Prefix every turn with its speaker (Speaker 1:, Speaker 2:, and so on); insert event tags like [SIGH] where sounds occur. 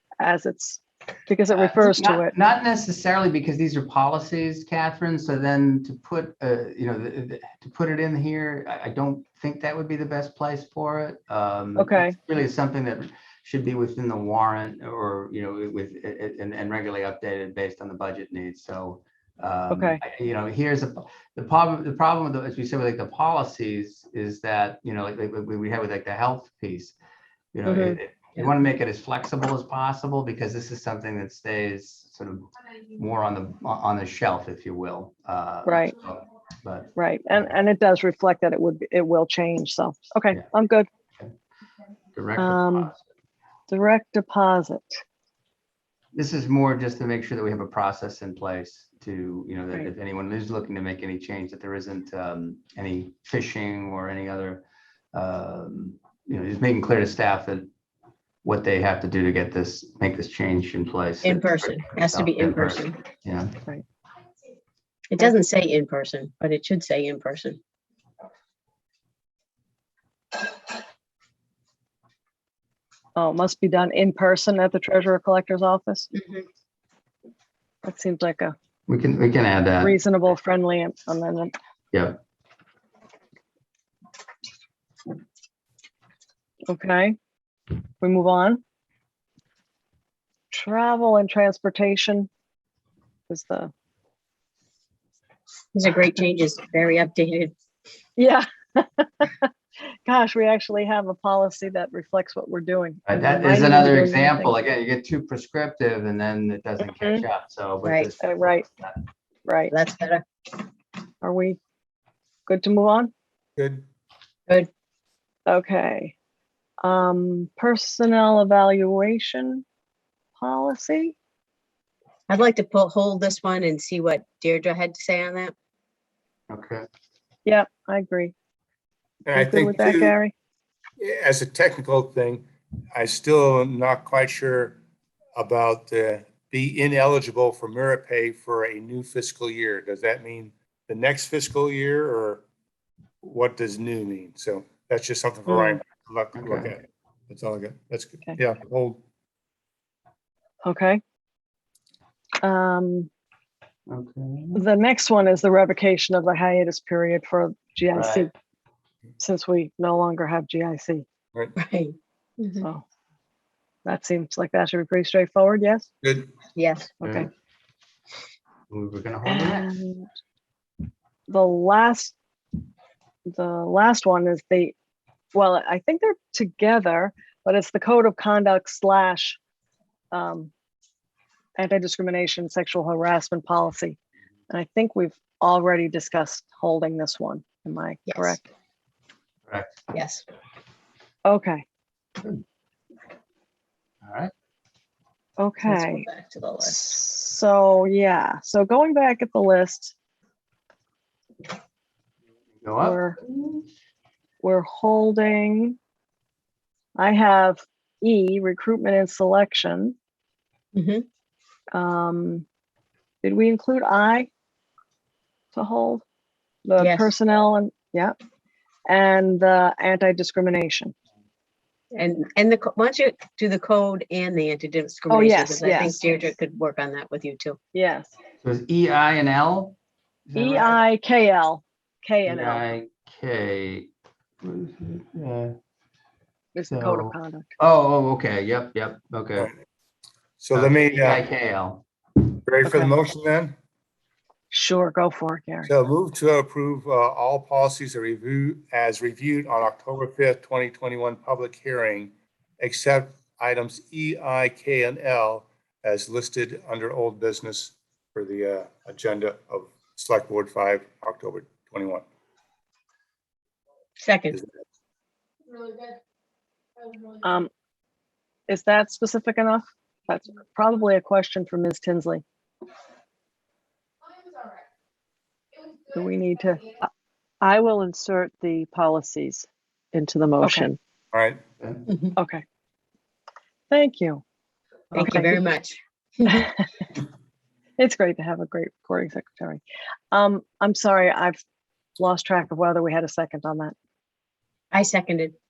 Speaker 1: as it's, because it
Speaker 2: Uh,
Speaker 1: refers to
Speaker 2: not-
Speaker 1: it.
Speaker 2: Not necessarily because these are policies, Catherine, so then to put, uh, you know, th- th- to put it in here, I, I don't think that would be the best place for it. Um,
Speaker 1: Okay.
Speaker 2: it's Really something that should be within the warrant or, you know, with, and, and regularly updated based on the budget needs, so. um,
Speaker 1: Okay.
Speaker 2: I- You know, here's a, the problem, the problem, with the- as we said, with like the policies is that, you know, like, like we, we had with like the health piece. You know,
Speaker 1: Mhm.
Speaker 2: it- it- you want to make it as flexible as possible because this is something that stays sort of more on the, on the shelf, if you will. uh,
Speaker 1: Right.
Speaker 2: so, But,
Speaker 1: Right. And, and it does reflect that it would, it will change. So, okay,
Speaker 2: Yeah.
Speaker 1: I'm good.
Speaker 2: direct
Speaker 1: Um,
Speaker 2: deposit.
Speaker 1: Direct deposit.
Speaker 2: this is more just to make sure that we have a process in place to, you know, that
Speaker 1: Right.
Speaker 2: if anyone is looking to make any change, that there isn't um, any phishing or any other, um, you know, just making clear to staff that what they have to do to get this, make this change in place.
Speaker 3: In person, has to be in person.
Speaker 2: Yeah,
Speaker 3: It doesn't say in person, but it should say in person.
Speaker 1: Oh, it must be done in person at the treasurer collector's office. That seems like a
Speaker 2: we can, we can add that.
Speaker 1: reasonable, friendly am- amendment.
Speaker 2: Yeah.
Speaker 1: Okay, we move on. Travel and transportation is the,
Speaker 3: These are great changes, very updated.
Speaker 1: yeah. [LAUGHS] Gosh, we actually have a policy that reflects what we're doing.
Speaker 2: Uh,
Speaker 1: and
Speaker 2: That
Speaker 1: reminding
Speaker 2: is
Speaker 1: you
Speaker 2: another
Speaker 1: to do
Speaker 2: example. Again, you get too prescriptive and then it doesn't catch up. So. with
Speaker 3: Mm-hmm. Right.
Speaker 2: this-
Speaker 1: Uh, right. something. Right,
Speaker 3: That's better.
Speaker 1: are we good to move on?
Speaker 4: Good.
Speaker 1: Okay. Um, personnel evaluation policy?
Speaker 3: I'd like to pull, hold this one and see what Deirdre had to say on that. [LAUGHS]
Speaker 2: Okay.
Speaker 1: Yeah, I agree.
Speaker 4: And
Speaker 1: You
Speaker 4: I
Speaker 1: Good
Speaker 4: think
Speaker 1: with that,
Speaker 4: too,
Speaker 1: Gary?
Speaker 4: as a technical thing, I still am not quite sure about uh, be ineligible for merit pay for a new fiscal year. Does that mean the next fiscal year or what does new mean? So that's just something for Ryan to look, look
Speaker 2: Okay.
Speaker 4: at. That's all I got. That's good.
Speaker 1: Mm. Okay.
Speaker 4: Yeah, hold.
Speaker 1: Okay. Um,
Speaker 2: Okay.
Speaker 1: the next one is the revocation of the hiatus period for GIC,
Speaker 2: Right.
Speaker 1: since we no longer have GIC.
Speaker 3: Right. Mhm.
Speaker 1: So that seems like that should be pretty straightforward, yes?
Speaker 4: Good.
Speaker 3: Yes,
Speaker 1: Okay.
Speaker 2: Yeah. We were gonna hold the
Speaker 3: [SIGHS]
Speaker 2: next.
Speaker 1: And the last, the last one is the, well, I think they're together, but it's the code of conduct slash um, anti-discrimination, sexual harassment policy. And I think we've already discussed holding this one. Am I
Speaker 3: Yes.
Speaker 1: correct?
Speaker 3: yes.
Speaker 1: Okay,
Speaker 2: All right.
Speaker 3: Let's go
Speaker 1: okay.
Speaker 3: Back to the list.
Speaker 1: So, yeah, so going back at the list,
Speaker 2: Go up.
Speaker 1: we're we're holding. I have E, recruitment and selection.
Speaker 3: Mhm.
Speaker 1: Um, did we include I to hold? The
Speaker 3: Yes.
Speaker 1: personnel and, yeah, and the anti-discrimination.
Speaker 3: And, and the, co- why don't you do the code and the anti-discrimination?
Speaker 1: Oh, yes,
Speaker 3: because I think
Speaker 1: yes.
Speaker 3: Deirdre could work on that with you too.
Speaker 1: Yes,
Speaker 2: So it's E, I, and L? Is that
Speaker 1: E,
Speaker 2: right?
Speaker 1: I, K, L, K and
Speaker 2: E,
Speaker 1: L
Speaker 2: I, K. What is it? Yeah.
Speaker 1: is the code of
Speaker 2: so-
Speaker 1: conduct.
Speaker 2: Oh, oh, okay, yep, yep, okay.
Speaker 4: Alright. So let me,
Speaker 2: E, I,
Speaker 4: uh,
Speaker 2: K, L.
Speaker 4: ready for the
Speaker 1: Okay.
Speaker 4: motion then?
Speaker 1: Sure, go for it, Gary.
Speaker 4: So move to approve uh, all policies are review as reviewed on October fifth, twenty twenty-one public hearing, except items E, I, K, and L as listed under old business for the uh, agenda of Select Board five, October twenty-one.
Speaker 3: Second,
Speaker 1: Um, is that specific enough? That's probably a question for Ms. Tinsley. Do we need to,
Speaker 5: I will insert the policies into the motion.
Speaker 4: All right,
Speaker 3: Mhm.
Speaker 1: okay. Thank you.
Speaker 3: thank you
Speaker 1: Okay.
Speaker 3: very much.
Speaker 1: It's great to have a great recording secretary. Um, I'm sorry, I've lost track of whether we had a second on that.
Speaker 3: I seconded.